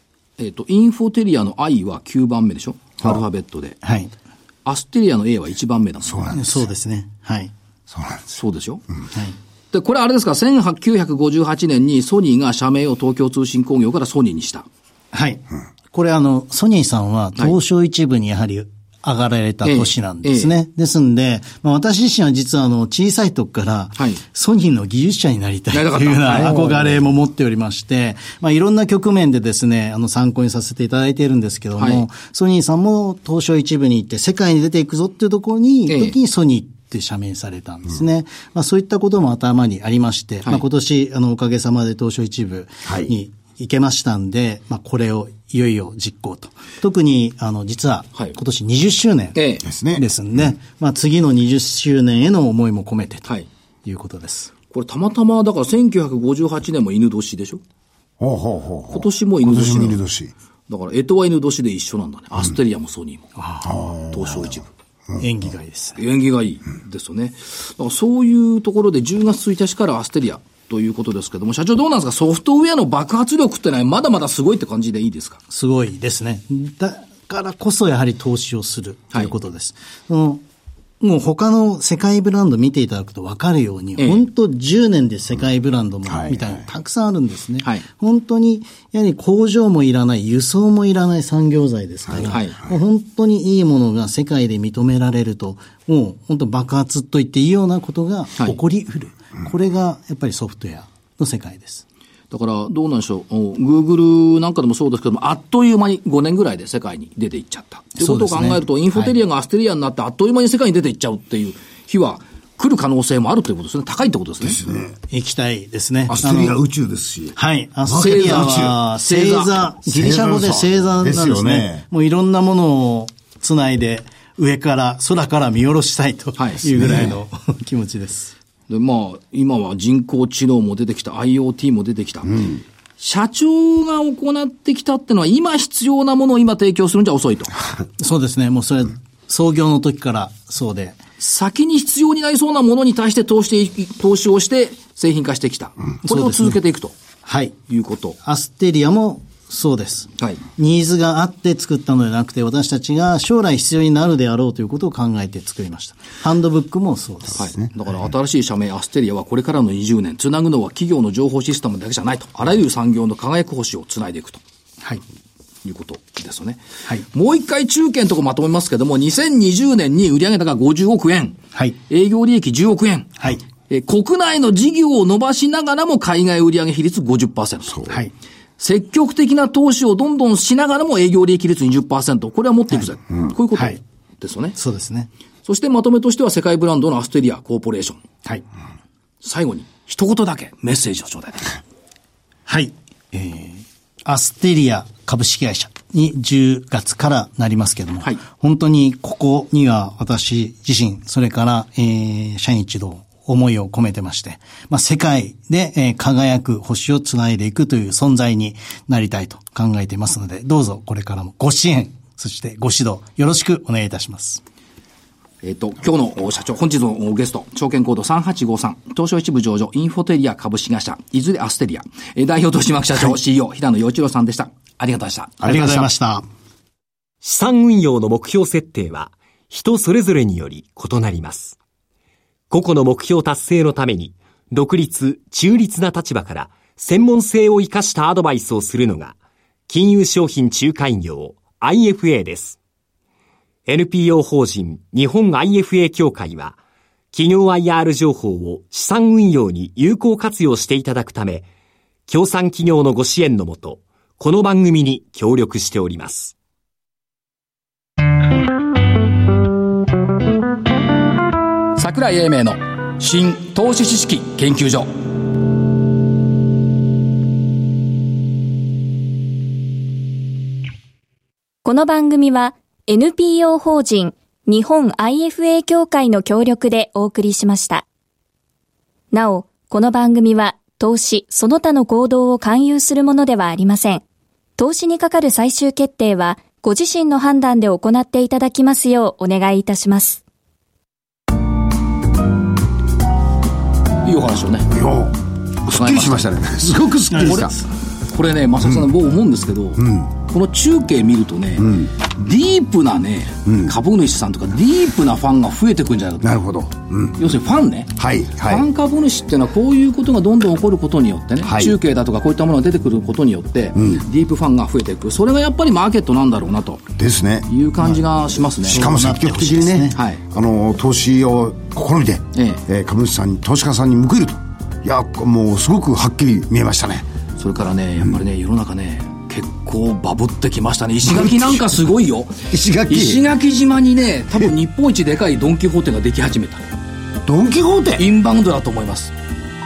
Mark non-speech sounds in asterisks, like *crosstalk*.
えっ、ー、と、インフォテリアの I は9番目でしょアルファベットで。はい。アステリアの A は1番目だもんそうなんです。そうですね。はい。そうなんです。そうでしょ、うん、はい。で、これあれですか、1958年にソニーが社名を東京通信工業からソニーにした。、はい。うん、これあの、ソニーさんは東証一部にやはり、上がられた年なんですね。えええ、ですんで、まあ、私自身は実はあの小さい時から、ソニーの技術者になりたいというような *laughs* 憧れも持っておりまして、まあ、いろんな局面でですね、あの参考にさせていただいているんですけども、はい、ソニーさんも東証一部に行って世界に出ていくぞっていうところに、時にソニーって社名されたんですね。うん、まあ、そういったことも頭にありまして、はい、まあ、今年、あの、おかげさまで東証一部に、はいいけましたんで、まあ、これをいよいよ実行と。特に、あの、実は、今年20周年ですね。ですんで、はいええ、まあ、次の20周年への思いも込めてということです。はいこれ、たまたま、だから1958年も犬年でしょほうほうほう今年も犬年。今年も犬年。だから、えとは犬年で一緒なんだね。アステリアもソニーも。うん、東証一部。縁起がいいです、ね。縁起がいいですよね。だからそういうところで10月1日からアステリア、ということですけども、社長どうなんですかソフトウェアの爆発力ってのはまだまだすごいって感じでいいですかすごいですね。だからこそやはり投資をするということです。はい、もう他の世界ブランド見ていただくと分かるように、ええ、本当10年で世界ブランドも、みたいな、たくさんあるんですね。はい、本当に、やはり工場もいらない、輸送もいらない産業材ですから、はいはい、本当にいいものが世界で認められると、もう本当爆発と言っていいようなことが起こりうる。これがやっぱりソフトウェアの世界です。だからどうなんでしょう、グーグルなんかでもそうですけども、あっという間に5年ぐらいで世界に出ていっちゃったということを考えると、そうですねインフォテリアがアステリアになって、あっという間に世界に出ていっちゃうっていう日は来る可能性もあるということですね、高いってことですね。行きたいですね。アステリあアの宇宙ですし。はい。アステリアは、星星座座、星座ギリシャ語で星座なんですね。ですよねもういろんなものをつないで、上から、空から見下ろしたいとはいいうぐらいの気持ちです。でまあ、今は人工知能も出てきた、IoT も出てきた。社長が行ってきたってのは、今必要なものを今提供するんじゃ遅いと。そうですね。もうそれ、創業の時からそうで。先に必要になりそうなものに対して投資でい投資をして製品化してきた。これを続けていくとはい。いうこと。アステリアもそうです。はいニーズがあって作ったのではなくて、私たちが将来必要になるであろうということを考えて作りました。ハンドブックもそうです。はい。だから新しい社名アステリアはこれからの20年、つなぐのは企業の情報システムだけじゃないと。あらゆる産業の輝く星をつないでいくと。はい。いうことですよね。はいもう一回中堅のとこまとめますけども、2020年に売上高50億円。はい営業利益10億円。はい。えー国内の事業を伸ばしながらも海外売上比率50%。はい。積極的な投資をどんどんしながらも営業利益率20%。これは持っていくぜ。こういうことはいですよね。そうですね。そしてまとめとしては世界ブランドのアステリアコーポレーション。はい。最後に一言だけメッセージを頂戴はい。えー、アステリア株式会社に10月からなりますけども、はい本当にここには私自身、それから、えー、社員一同、思いを込めてまして、まあ、世界で、えー輝く星をつないでいくという存在になりたいと考えていますので、どうぞこれからもご支援、そしてご指導よろしくお願いいたします。えっ、と、今日のお社長、本日のおゲスト、証券コード3853、東証一部上場、インフォテリア株式会社、いずれアステリア、えー代表取締役社長、CEO、平野陽一郎さんでした。ありがとうございました。ありがとうございました。資産運用の目標設定は人それぞれにより異なります。個々の目標達成のために独立、中立な立場から専門性を生かしたアドバイスをするのが金融商品仲介業 IFA です。NPO 法人日本 IFA 協会は企業 IR 情報を資産運用に有効活用していただくため、協賛企業のご支援のもと、この番組に協力しております。桜井英明の新投資知識研究所この番組は NPO 法人日本 IFA 協会の協力でお送りしました。なお、この番組は投資その他の行動を勧誘するものではありません。投資にかかる最終決定はご自身の判断で行っていただきますようお願いいたします。いいお話をねいやすっきりしましたね。すごくすっきりした。これね正木さん、僕思うんですけど、この中継見るとね、ディープなね、株主さんとかディープなファンが増えてくんじゃないかなとるほど。うん。要するにファンね、はい、ファはン株主っていうのはこういうことがどんどん起こることによってね、はい中継だとかこういったものが出てくることによって、ディープファンが増えていくそれがやっぱりマーケットなんだろうなとい。ですね。いう感じがしますね、しかも積極的にね、そうなってほしいですねあの投資を試みて、ええー株主さんに投資家さんに向けるといやもうすごくはっきり見えましたねそれからねやっぱりね、世の中ね結構バブってきましたね石垣なんかすごいよ *laughs* 石垣石垣島にね多分日本一でかいドン・キホーテができ始めたドン・キホーテインバウンドだと思います